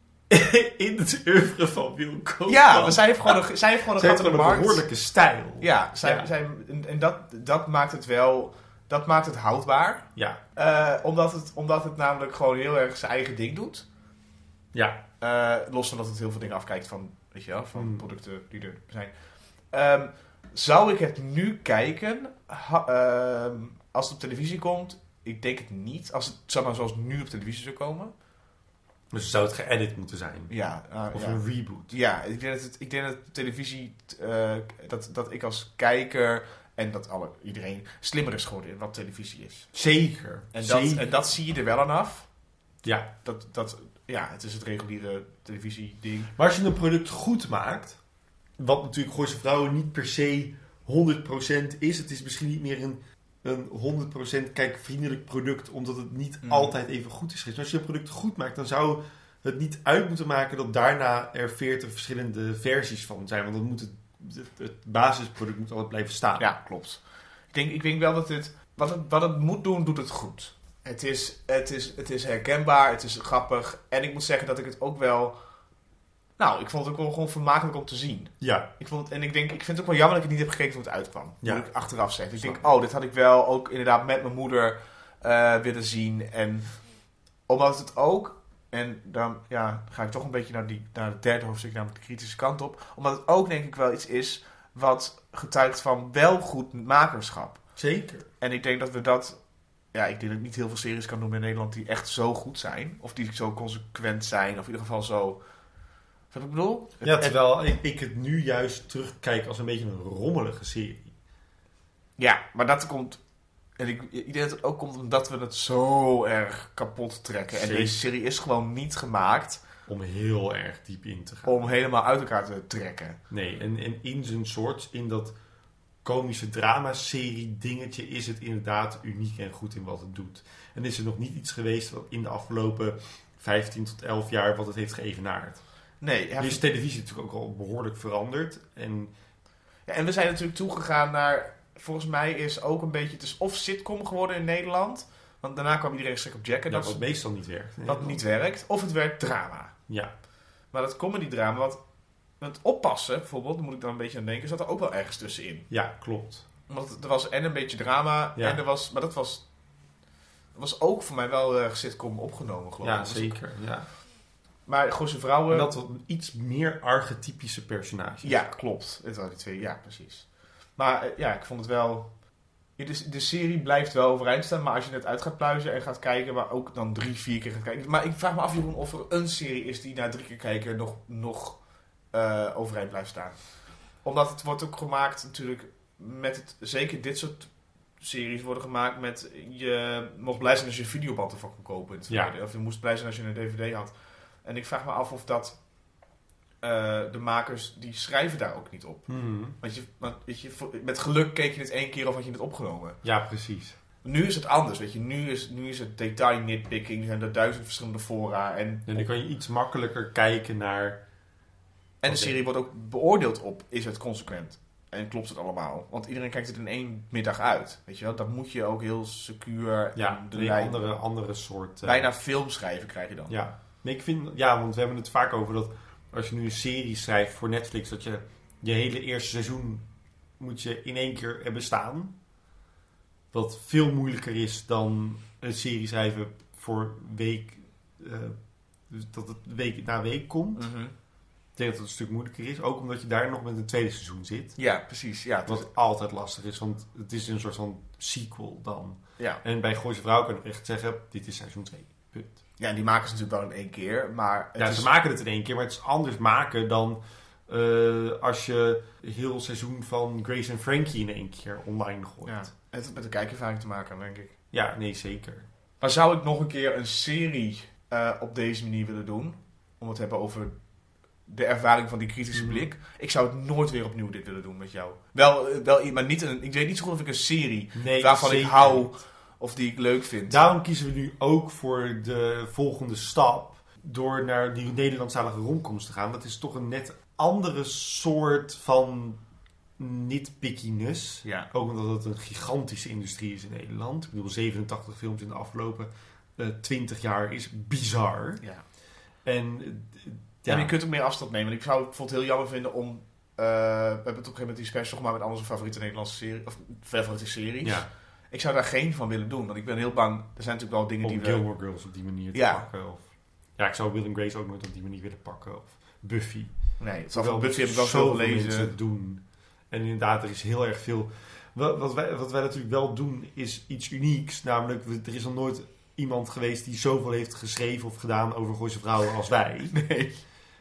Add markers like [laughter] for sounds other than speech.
[laughs] in het oeuvre van Wil Koopman. Ja, maar zij heeft gewoon een, zij heeft gewoon een Ze Oh, heeft gewoon gat in de een markt. behoorlijke stijl. Ja, zij, Ja. Zij, en- en dat, dat maakt het wel... Dat maakt het houdbaar. Ja, Eh, omdat, het, omdat het namelijk gewoon heel erg zijn eigen ding doet. ja. Eh, los van dat het heel veel dingen afkijkt van, weet je wel, van Hmm. producten die er zijn. Ehm, zou ik het nu kijken ha- ehm, als het op televisie komt? Ik denk het niet. Als het zeg maar, zoals nu op televisie zou komen. Dus zou het geëdit moeten zijn. Ja, nou, Of ja. een reboot. Ja, ik denk dat, het, ik denk dat televisie, eh, dat, dat ik als kijker en dat alle, iedereen slimmer is geworden in wat televisie is. Zeker. En dat, Zeker. en dat zie je er wel aan af. Ja. Dat, dat, ja, het is het reguliere televisieding. Maar als je een product goed maakt, wat natuurlijk Gooise Vrouwen niet per se 100% is. Het is misschien niet meer een, een 100% kijkvriendelijk product, omdat het niet Mm. altijd even goed is geweest. Maar als je een product goed maakt, dan zou het niet uit moeten maken dat daarna er 40 verschillende versies van zijn. Want dan moet het, het, het basisproduct moet altijd blijven staan. Ja, klopt. Ik denk, ik denk wel dat het wat, het... wat het moet doen, doet het goed. Het is, het, is, het is herkenbaar, het is grappig. En ik moet zeggen dat ik het ook wel... Nou, ik vond het ook wel gewoon vermakelijk om te zien. ja. Ik vond het, en ik, denk, ik vind het ook wel jammer dat ik het niet heb gekeken toen het uitkwam. Ja. Moet ik achteraf zeggen. Ik Snap denk, oh, dit had ik wel ook inderdaad met mijn moeder eh, willen zien. En omdat het ook... En dan ja, ga ik toch een beetje naar, die, naar het derde hoofdstuk, namelijk de kritische kant op. Omdat het ook denk ik wel iets is wat getuigt van wel goed makerschap. Zeker. En ik denk dat we dat... Ja, ik denk dat ik niet heel veel series kan noemen in Nederland die echt zo goed zijn. Of die zo consequent zijn. Of in ieder geval zo... Wat ik bedoel? Ja, terwijl ik, ik het nu juist terugkijk als een beetje een rommelige serie. Ja, maar dat komt. En ik, ik denk dat het ook komt omdat we het zo erg kapot trekken. En Zeker. deze serie is gewoon niet gemaakt Om heel erg diep in te gaan. om helemaal uit elkaar te trekken. Nee, en, en in zijn soort, in dat komische dramaserie dingetje, is het inderdaad uniek en goed in wat het doet. En is er nog niet iets geweest wat in de afgelopen 15 tot 11 jaar wat het heeft geëvenaard. Nee, ja, Nu is televisie natuurlijk ook al behoorlijk veranderd. En ja, en we zijn natuurlijk toegegaan naar. Volgens mij is ook een beetje. Het is of sitcom geworden in Nederland. Want daarna kwam iedereen schrik op Jack. En dat dat, wat meestal niet werkt. Nee, dat niet werkt. Of het werd drama. Ja, Maar dat comedy drama, wat. Het oppassen bijvoorbeeld, daar moet ik dan een beetje aan denken, zat er ook wel ergens tussenin. ja, klopt. Omdat er was en een beetje drama. Ja. En er was, maar dat was, dat was ook voor mij wel eh sitcom opgenomen, geloof ik. Ja, Dat was zeker. Ja. ook- Maar Goze Vrouwen... En dat wat iets meer archetypische personages. Ja, klopt. Het waren die twee. Ja, precies. Maar eh, ja, ik vond het wel... Ja, De, de serie blijft wel overeind staan, maar als je het uit gaat pluizen en gaat kijken, maar ook dan drie, vier keer gaat kijken. Maar ik vraag me af, Jeroen, of er een serie is die na drie keer kijken nog, nog eh, overeind blijft staan. Omdat het wordt ook gemaakt natuurlijk met het, zeker dit soort series worden gemaakt met, je mocht blij zijn als je een videoband ervan kon kopen in het Ja. verleden. Of je moest blij zijn als je een dvd had. En ik vraag me af of dat eh, de makers, die schrijven daar ook niet op. Mhm. Want je, want, weet je, voor- met geluk keek je het één keer of had je het opgenomen. ja precies. Nu is het anders, weet je. Nu is, nu is het detail nitpicking. Er zijn er duizend verschillende fora. En, En dan kan je iets makkelijker kijken naar... en Oké. de serie wordt ook beoordeeld op, is het consequent? En klopt het allemaal? Want iedereen kijkt het in één middag uit, weet je wel. Dat moet je ook heel secuur... Ja, en de een lijn- andere, andere soort... eh, Bijna filmschrijven krijg je dan. Ja. Nee, ik vind, ja, want we hebben het vaak over dat als je nu een serie schrijft voor Netflix, dat je je hele eerste seizoen moet je in één keer hebben staan. Wat veel moeilijker is dan een serie schrijven voor week, eh, dus dat het week na week komt. Mhm. Ik denk dat het een stuk moeilijker is, ook omdat je daar nog met een tweede seizoen zit. ja precies. Ja, het is- Wat altijd lastig is, want het is een soort van sequel dan. ja. En bij Gooise Vrouw kan ik echt zeggen, dit is seizoen 2. Punt. ja, en die maken ze natuurlijk wel in één keer. Maar het Ja, is- ze maken het in één keer, maar het is anders maken dan eh, als je heel seizoen van Grace en Frankie in één keer online gooit. ja, Ja, het heeft met de kijkervaring te maken, denk ik. nee, zeker. Maar zou ik nog een keer een serie eh, op deze manier willen doen? Om het te hebben over de ervaring van die kritische Mhm. blik. Ik zou het nooit weer opnieuw dit willen doen met jou. Wel, eh, wel maar niet een, ik weet niet zo goed of ik een serie Nee, waarvan zeker. ik hou of die ik leuk vind. Daarom kiezen we nu ook voor de volgende stap door naar die Nederlandstalige rondkomst te gaan. Dat is toch een net andere soort van nitpickiness. ja. Ook omdat het een gigantische industrie is in Nederland. Ik bedoel, 87 films in de afgelopen eh, 20 jaar is bizar. ja. En eh, ja, En je kunt ook meer afstand nemen. Ik zou het bijvoorbeeld heel jammer vinden om... eh, we hebben het op een gegeven moment die special gemaakt met al onze favoriete Nederlandse serie, of favoriete series. ja, Ik zou daar geen van willen doen, want ik ben heel bang. Er zijn natuurlijk wel dingen die om we... Gilmore Girls op die manier te Ja. pakken. Of, ja, ik zou Will and Grace ook nooit op die manier willen pakken. Of Buffy. Nee, het zal Wel van Buffy heb ik wel zoveel veel gelezen. mensen het doen. En inderdaad, er is heel erg veel. Wat, wat, wij, wat wij natuurlijk wel doen, is iets unieks. Namelijk, we- er is nog nooit iemand geweest die zoveel heeft geschreven of gedaan over Gooise vrouwen als wij. [laughs] Nee.